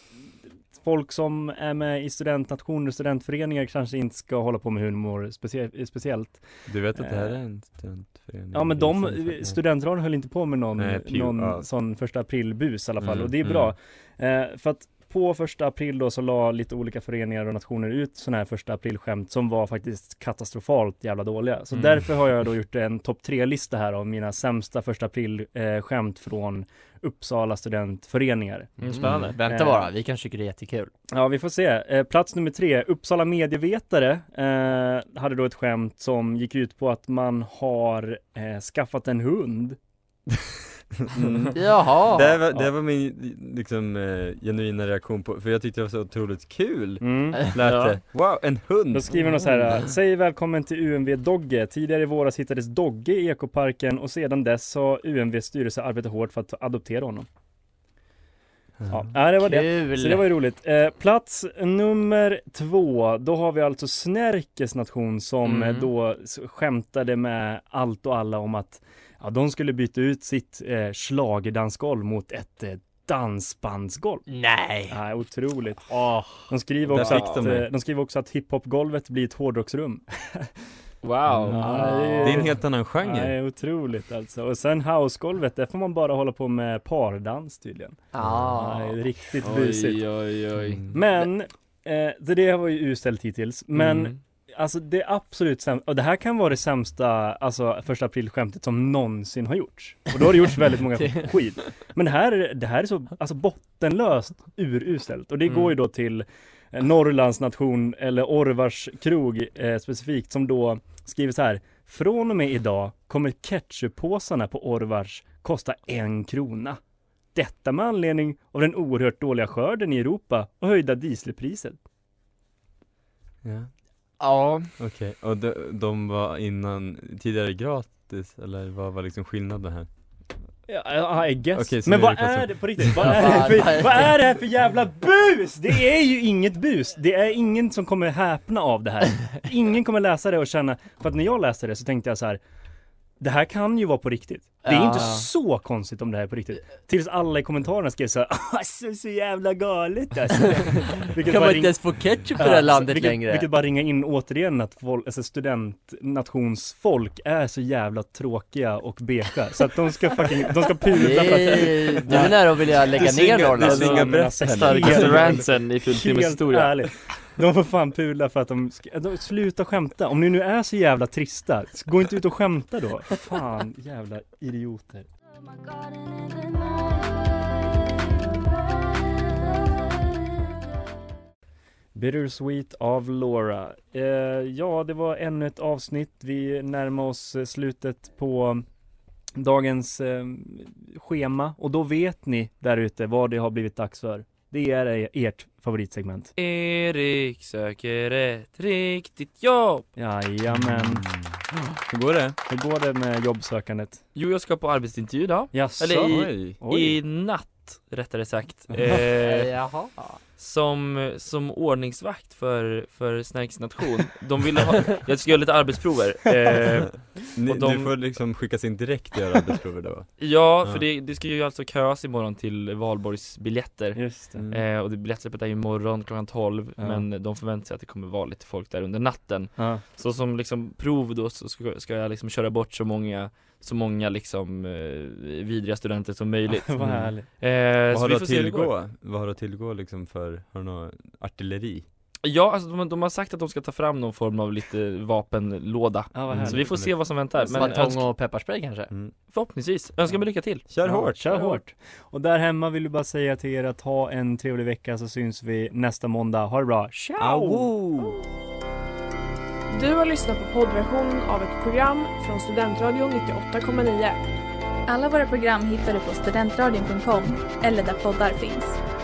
Folk som är med i studentnationer studentföreningar kanske inte ska hålla på med humor specie- speciellt Du vet att det här Eh, är en studentförening Ja men de, studentradion höll inte på med någon, Nej, någon ja. sån första aprilbus i alla fall Mm, och det är mm. bra. Eh, för att på första april då så la lite olika föreningar och nationer ut sådana här första aprilskämt som var faktiskt katastrofalt jävla dåliga. Så Mm. därför har jag då gjort en topp tre-lista här av mina sämsta första april-skämt från Uppsala studentföreningar. Mm, spännande. Vänta Eh, bara, vi kanske tycker det är jättekul Ja, vi får se. Eh, plats nummer tre, Uppsala medievetare eh, hade då ett skämt som gick ut på att man har eh, skaffat en hund Mm. Jaha. Det var, det var min liksom eh, genuina reaktion på, för jag tyckte det var så otroligt kul Mm. Lät Ja. det, wow en hund! Då skriver de så här, säg välkommen till UMV Dogge. Tidigare i våras hittades Dogge i ekoparken och sedan dess har UMVs styrelse arbetat hårt för att adoptera honom. Ja, ja, det var det. Kul. Så det var ju roligt. Eh, plats nummer två, då har vi alltså Snärkes nation som Mm. eh, då skämtade med allt och alla om att ja, de skulle byta ut sitt eh, schlagerdansgolv mot ett eh, dansbandsgolv. Nej. Ja, otroligt. De, skriver också att, de eh, de skriver också att hiphopgolvet blir ett hårdrocksrum. Wow. Ja, Det är en helt annan genre Nej, otroligt alltså. Och sen housegolvet, där får man bara hålla på med pardans tydligen. Ah. Ja, det är riktigt busigt. Oj, oj, oj. Mm. Men, eh, så det var ju uselt hittills. Men Mm. Alltså det absolut sämsta, och det här kan vara det sämsta, alltså första aprilskämtet som någonsin har gjorts. Och då har det gjorts väldigt många skit. Men det här, är- det här är så, alltså bottenlöst uruselt. Och det Mm. går ju då till Norrlands nation, eller Orvars krog eh, specifikt, som då skriver så här. Från och med idag kommer ketchuppåsarna på Orvars kosta en krona. Detta med anledning av den oerhört dåliga skörden i Europa och höjda dieselpriser. Ja, Ja. okej, och de, de var innan, tidigare gratis, eller vad var liksom skillnaden här? Ja, I guess. Så Men är vad konstigt. är det på riktigt? Vad är det, för, vad är det här för jävla bus? Det är ju inget bus. Det är ingen som kommer häpna av det här. Ingen kommer läsa det och känna, för att när jag läste det så tänkte jag så här. Det här kan ju vara på riktigt. Det är Ja. inte så konstigt om det här är på riktigt. Tills alla i kommentarerna skrev så här, alltså så jävla galet alltså. Vilket Kan man ring- inte ens få ketchup i det här så- landet vilket, längre? Vilket bara ringar in återigen att folk, alltså studentnationsfolk är så jävla tråkiga och beiga Så att de ska fucking, de ska pudla för Nej, att du är nära att vilja lägga ner Norrland. det men brett alltså, heller. Starkaste helt- rantsen i Fulltimmes Helt historia. ärligt. De får fan pudla för att de, ska, de sluta skämta. Om ni nu är så jävla trista, gå inte ut och skämta då. Fan, jävla idioter. Bittersweet av Laura. Eh, ja, det var ännu ett avsnitt. Vi närmar oss eh, slutet på dagens eh, schema och då vet ni där ute vad det har blivit dags för. Det är ert favoritsegment. Erik söker ett riktigt jobb. Jajamän. Hur går det? Hur går det med jobbsökandet? Jo, jag ska på arbetsintervju idag. Jaså? Eller i, Oj. I natt, rättare sagt. Eh, Jaha. Som, som ordningsvakt för, för Snärks nation. De ville ha, jag ska göra lite arbetsprover. Eh, Ni, och de- Du får liksom skickas in direkt och göra arbetsprover då va? ja, för det, det ska ju alltså köas imorgon till Valborgs biljetter. Just det. Mm. Eh, och det biljettsläppet är ju imorgon klockan 12 Ja. men de förväntar sig att det kommer vara lite folk där under natten. Ja. Så som liksom prov då så ska, ska jag liksom köra bort så många så många liksom eh, vidriga studenter som möjligt. Vad härligt. Eh, Vad har vi du får att tillgå? Vad har du att tillgå liksom för, har du något artilleri? Ja, alltså de, de har sagt att de ska ta fram någon form av lite vapenlåda. Ja, vad Mm. Så vi får se vad som väntar. Men Batong önsk, och pepparspray kanske? Mm. förhoppningsvis, önskar mig lycka till. Kör Ja, hårt! Kör hårt. Och där hemma vill vi bara säga till er att ha en trevlig vecka så syns vi nästa måndag. Ha det bra. Ciao! Du har lyssnat på poddversionen av ett program från Studentradion 98,9. Alla våra program hittar du på studentradion.com eller där poddar finns.